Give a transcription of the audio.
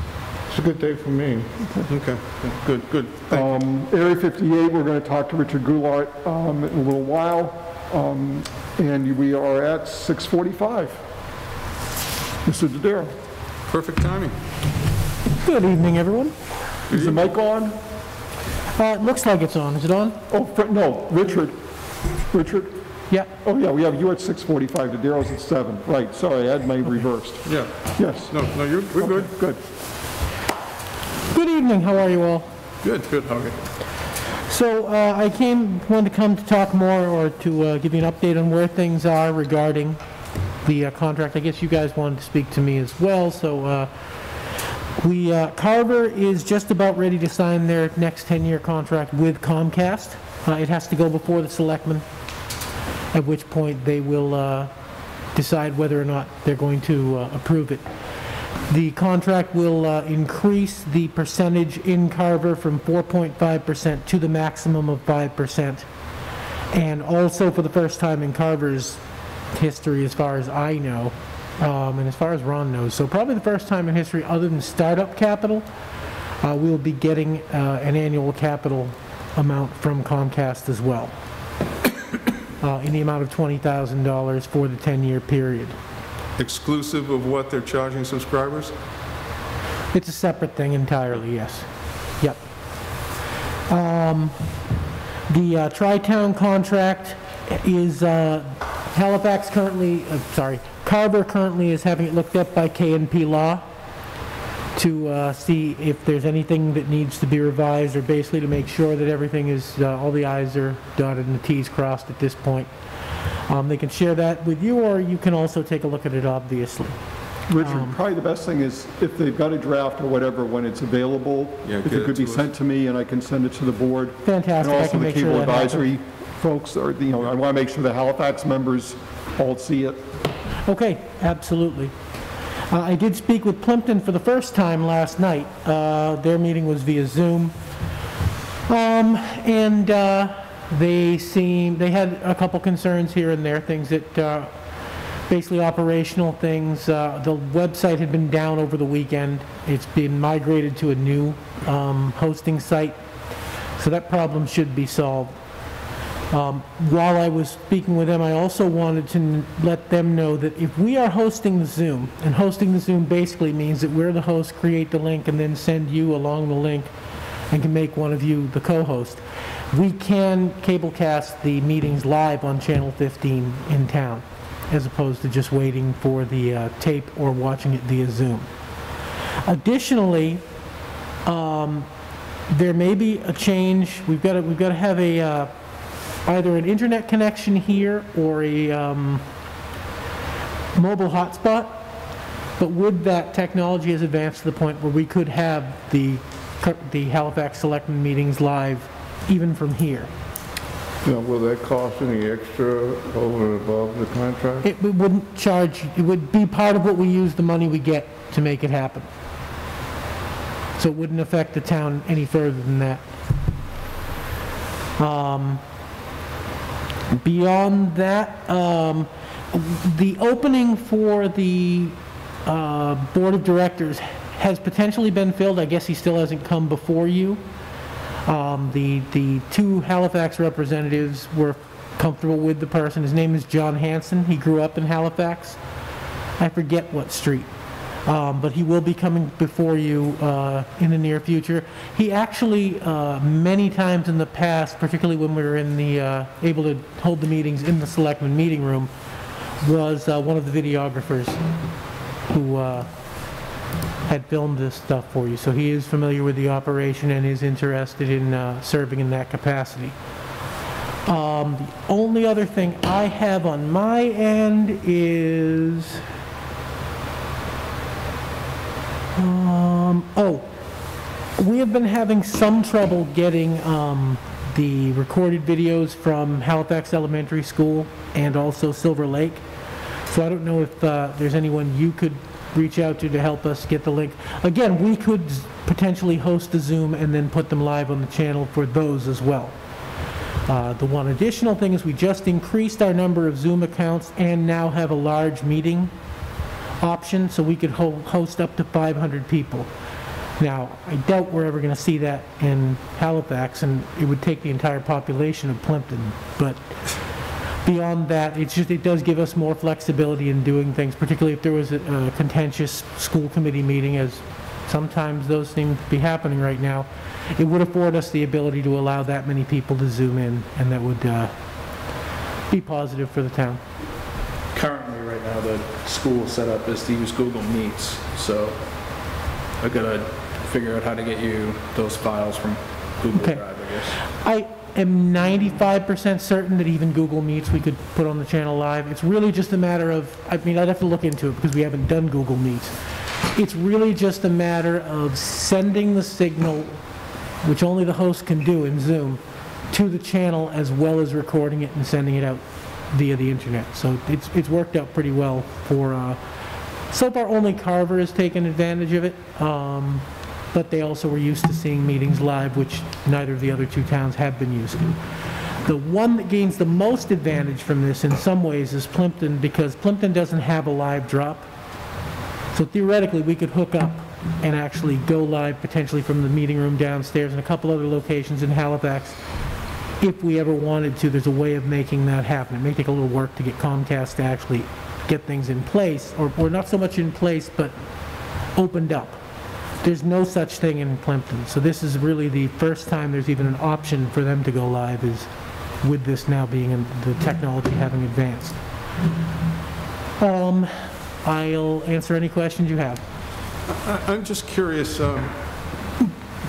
It's a good day for me. Okay, good, good. Thank Um, Area 58, we're going to talk to Richard Goulart um, in a little while, Um, and we are at 6:45. Mr. Dodaro. Perfect timing. Good evening, everyone. is the mic on? Uh, it looks like it's on. Is it on? Oh, fr- no, Richard. Richard? Yeah. Oh, yeah, we have you at 6:45, Dodaro's at 7. Right, sorry, I had my reversed. Yeah, Yes. no, no, you're, we're good. Good. Good evening. How are you all? Good, good, Howie. So uh, I came, wanted to come to talk more or to uh, give you an update on where things are regarding the uh, contract. I guess you guys wanted to speak to me as well. So uh, we, uh, Carver is just about ready to sign their next 10-year contract with Comcast. Uh, It has to go before the selectmen, at which point they will decide whether or not they're going to approve it. The contract will uh, increase the percentage in Carver from 4.5% to the maximum of 5%. And also for the first time in Carver's history, as far as I know, um, and as far as Ron knows, so probably the first time in history, other than startup capital, uh, we'll be getting uh, an annual capital amount from Comcast as well, uh, in the amount of $20,000 for the 10-year period. Exclusive of what they're charging subscribers? It's a separate thing entirely, yes. Yep. Um, The uh, Tri-Town contract is, uh, Halifax currently, uh, sorry, Carver currently is having it looked up by KNP Law to uh, see if there's anything that needs to be revised, or basically to make sure that everything is, uh, all the i's are dotted and the t's crossed at this point. Um, They can share that with you, or you can also take a look at it, obviously. Richard, probably the best thing is if they've got a draft or whatever, when it's available, Yeah, if get it it could be us. sent to me and I can send it to the board. Fantastic, And also can the make sure cable happens. advisory folks, or, you know, I want to make sure the Halifax members all see it. Okay, absolutely. Uh, I did speak with Plympton for the first time last night. Uh, Their meeting was via Zoom. Um, And uh, they seem, they had a couple concerns here and there, things that, uh, basically operational things. Uh, The website had been down over the weekend. It's been migrated to a new um, hosting site, so that problem should be solved. Um, While I was speaking with them, I also wanted to let them know that if we are hosting the Zoom, and hosting the Zoom basically means that we're the host, create the link, and then send you along the link, and can make one of you the co-host, we can cablecast the meetings live on Channel 15 in town, as opposed to just waiting for the uh, tape or watching it via Zoom. Additionally, um, there may be a change, we've got to, we've got to have a, uh, either an internet connection here or a um, mobile hotspot, but would that technology has advanced to the point where we could have the, the Halifax Selectmen meetings live even from here? Now, will that cost any extra over and above the contract? It wouldn't charge, it would be part of what we use the money we get to make it happen. So it wouldn't affect the town any further than that. Um, Beyond that, um, the opening for the uh, Board of Directors has potentially been filled. I guess he still hasn't come before you. Um, The, the two Halifax representatives were comfortable with the person. His name is John Hanson. He grew up in Halifax. I forget what street. Um, But he will be coming before you uh, in the near future. He actually, uh, many times in the past, particularly when we were in the, uh, able to hold the meetings in the selectman Meeting Room, was uh, one of the videographers who uh, had filmed this stuff for you. So he is familiar with the operation and is interested in uh, serving in that capacity. Um, The only other thing I have on my end is, um, oh, we have been having some trouble getting um, the recorded videos from Halifax Elementary School and also Silver Lake. So I don't know if uh, there's anyone you could reach out to to help us get the link. Again, we could potentially host the Zoom and then put them live on the channel for those as well. Uh, The one additional thing is we just increased our number of Zoom accounts and now have a large meeting option, so we could ho- host up to 500 people. Now, I doubt we're ever going to see that in Halifax, and it would take the entire population of Plympton, but beyond that, it's just, it does give us more flexibility in doing things, particularly if there was a a contentious school committee meeting, as sometimes those seem to be happening right now. It would afford us the ability to allow that many people to zoom in, and that would uh, be positive for the town. Currently, right now, the school setup is to use Google Meets, so I've gotta figure out how to get you those files from Google Okay. Drive, I guess. I am 95% certain that even Google Meets we could put on the channel live. It's really just a matter of, I mean, I'd have to look into it because we haven't done Google Meets. It's really just a matter of sending the signal, which only the host can do in Zoom, to the channel as well as recording it and sending it out via the internet. So it's, it's worked out pretty well for, uh, so far only Carver has taken advantage of it, um, but they also were used to seeing meetings live, which neither of the other two towns have been used to. The one that gains the most advantage from this in some ways is Plympton, because Plympton doesn't have a live drop. So theoretically, we could hook up and actually go live potentially from the meeting room downstairs and a couple other locations in Halifax. If we ever wanted to, there's a way of making that happen. It may take a little work to get Comcast to actually get things in place, or, or not so much in place, but opened up. There's no such thing in Plympton. So this is really the first time there's even an option for them to go live is with this now being, in the technology having advanced. Um, I'll answer any questions you have. I- I'm just curious, um,